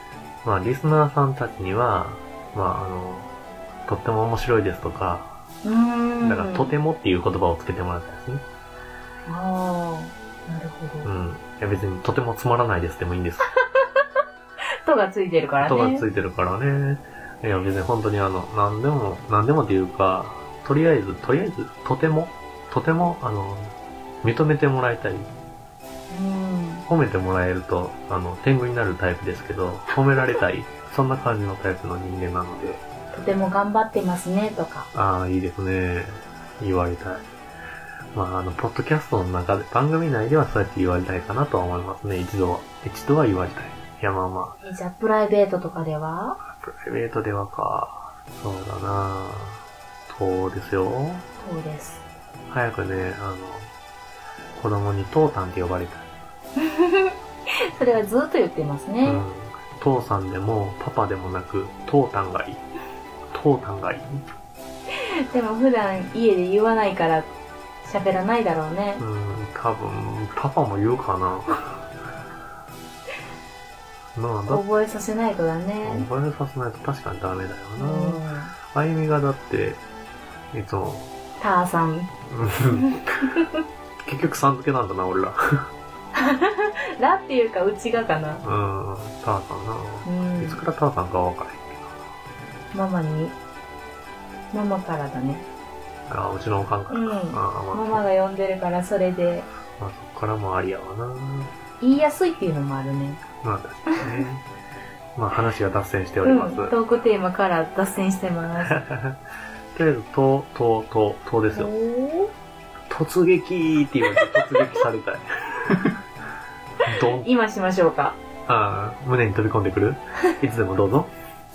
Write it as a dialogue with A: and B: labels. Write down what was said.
A: まあ、リスナーさんたちには、まあ、あの、とっても面白いですとか、
B: うーん。
A: だから、とてもっていう言葉をつけてもらったんですね。
B: ああ、なるほど。
A: うん。いや別にとてもつまらないですでもいいんです。
B: とがついてるからね。
A: 音がついてるからね。いや別に本当にあの、何でも、何でもっていうか、とりあえず、とりあえず、とても、とても、あの、認めてもらいたい。
B: うん。
A: 褒めてもらえると、あの、天狗になるタイプですけど、褒められたい。 そんな感じのタイプの人間なので、
B: とても頑張ってますね、とか。
A: ああ、いいですね。言われたい。まあ、あの、ポッドキャストの中で、番組内ではそうやって言われたいかなとは思いますね、一度は。一度は言われたい。いや、まあま
B: えじゃあ、プライベートとかでは
A: あ、プライベートではか。そうだなそうですよ。
B: そうです。
A: 早くね、あの、子供に父さんって呼ばれたい。
B: それはずっと言ってますね。
A: うん。父さんでもパパでもなく、父さんがいい。父さんがいい。
B: でも普段家で言わないから喋らないだろうね
A: う。ん、多分、パパも言うかな。 なあ、だっ
B: 覚えさせないとだ
A: て、
B: ね。
A: 覚えさせないと確かにダメだよ
B: う
A: な。
B: ん。
A: あゆみがだって、いつも、
B: ターさん。
A: うん 結局さん付けなんだな、俺ら。
B: だっていうか、うちがかな
A: うん、。ターさん
B: う
A: な。い
B: ん
A: つ。からターさんかわからへんけ
B: ママに。ママからだね。
A: ど。あ、うちのおかんからか。
B: う
A: あ
B: ん
A: まあ
B: ママが呼んでるから、それで。
A: まあそこからもありやわな。
B: 言いやすいっていうのもあるね。
A: まあ確かにね。まあ話が脱線しており
B: うん
A: ます。。と
B: トークテーマから脱線してま す。
A: りあえず、と、と、と、とですよ。
B: おー
A: 突撃って言われて突撃されたい。どん、
B: 今しましょうか。
A: ああ、胸に飛び込んでくるいつでもどうぞ。